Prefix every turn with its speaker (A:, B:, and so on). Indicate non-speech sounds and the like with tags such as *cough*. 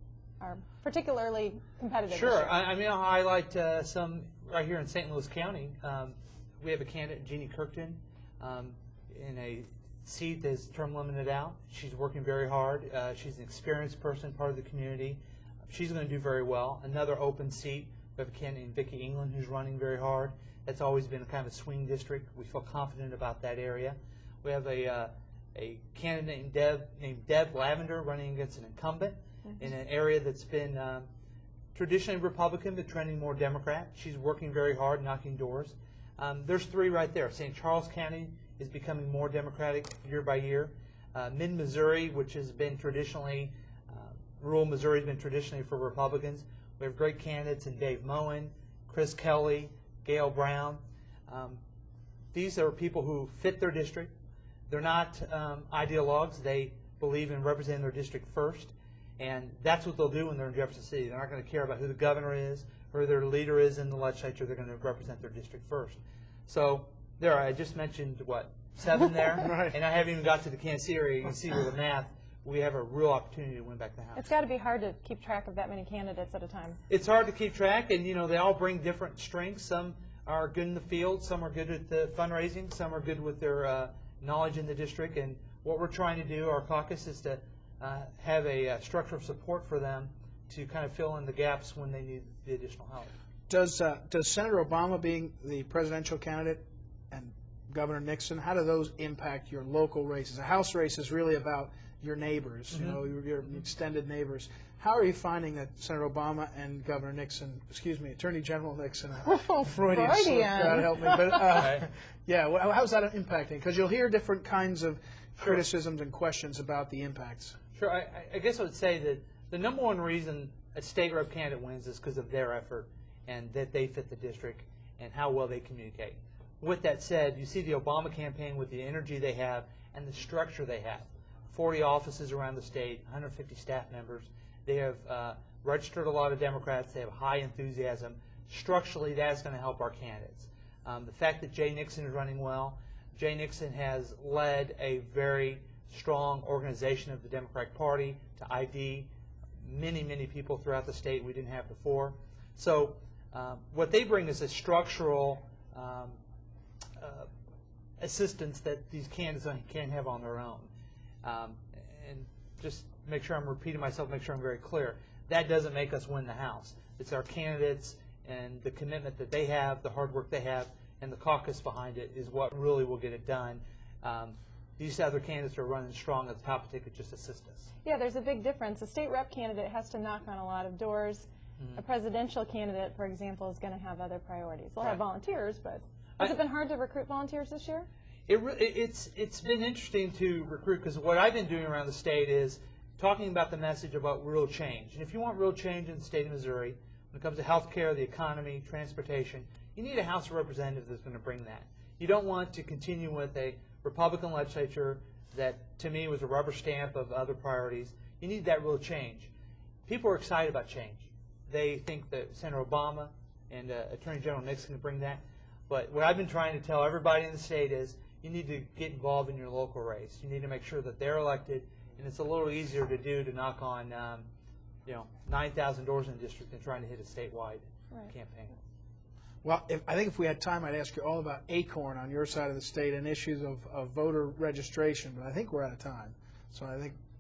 A: are particularly competitive.
B: Sure. I, I mean, I'll highlight uh, some right here in St. Louis County. Um, we have a candidate, Jeannie Kirkton, um, in a seat that's term limited out. She's working very hard. Uh, she's an experienced person, part of the community. She's going to do very well. Another open seat, we have a candidate named Vicki Englund who's running very hard. That's always been a kind of a swing district. We feel confident about that area. We have a, uh, a candidate named Deb, named Deb Lavender running against an incumbent in an area that's been um, traditionally Republican but trending more Democrat. She's working very hard, knocking doors. Um, there's three right there. St. Charles County is becoming more Democratic year by year. Uh, Mid Missouri, which has been traditionally, uh, rural Missouri has been traditionally for Republicans. We have great candidates in Dave Moen, Chris Kelly, Gail Brown. Um, these are people who fit their district. They're not um, ideologues. They believe in representing their district first. And that's what they'll do when they're in Jefferson City. They're not going to care about who the governor is or their leader is in the legislature. They're going to represent their district first. So there, I just mentioned, what, seven *laughs* there?
C: Right.
B: And I haven't even got to the Kansas City area. You can see with the math, we have a real opportunity to win back the House.
A: It's got to be hard to keep track of that many candidates at a time.
B: it's hard to keep track, and you know they all bring different strengths. Some are good in the field, some are good at the fundraising, some are good with their uh, knowledge in the district. And what we're trying to do, our caucus, is to uh, have a uh, structure of support for them to kind of fill in the gaps when they need the additional help.
C: Does uh, does Senator Obama being the presidential candidate and Governor Nixon, how do those impact your local races? A House race is really about your neighbors, you know, your, your extended neighbors. How are you finding that Senator Obama and Governor Nixon, excuse me, Attorney General Nixon, uh, Freudian, *laughs*
A: Freudian.
C: God help me, but uh, *laughs*
B: Right.
C: yeah, well, how's that impacting? Because you'll hear different kinds of criticisms and questions about the impacts.
B: Sure. I, I- I guess I would say that the number one reason a state rep candidate wins is because of their effort and that they fit the district and how well they communicate. With that said, you see the Obama campaign with the energy they have and the structure they have. 40 offices around the state, 150 staff members. They have uh, registered a lot of Democrats. They have high enthusiasm. Structurally, that's going to help our candidates. Um, the fact that Jay Nixon is running well, Jay Nixon has led a very strong organization of the Democratic Party to ID many, many people throughout the state we didn't have before. So um, what they bring is a structural um, uh, assistance that these candidates can't have on their own. Um, and just make sure I'm repeating myself, make sure I'm very clear. That doesn't make us win the House. It's our candidates and the commitment that they have, the hard work they have, and the caucus behind it is what really will get it done. Um, these other candidates are running strong at the top of the ticket, just assist us.
A: Yeah, there's a big difference. A state rep candidate has to knock on a lot of doors. A presidential candidate, for example, is going to have other priorities. They'll have volunteers, but has
B: I-
A: it been hard to recruit volunteers this year?
B: It it's it's been interesting to recruit because what I've been doing around the state is talking about the message about real change. And if you want real change in the state of Missouri, when it comes to health care, the economy, transportation, you need a House of Representatives that's going to bring that. You don't want to continue with a Republican legislature that, to me, was a rubber stamp of other priorities. You need that real change. People are excited about change. They think that Senator Obama and uh, Attorney General Nixon can bring that. But what I've been trying to tell everybody in the state is you need to get involved in your local race. You need to make sure that they're elected, and it's a little easier to do to knock on, um, you know, 9,000 doors in a district than trying to hit a statewide
A: Right.
B: campaign.
C: Well, if, I think if we had time, I'd ask you all about ACORN on your side of the state and issues of, of voter registration, but I think we're out of time. So I think,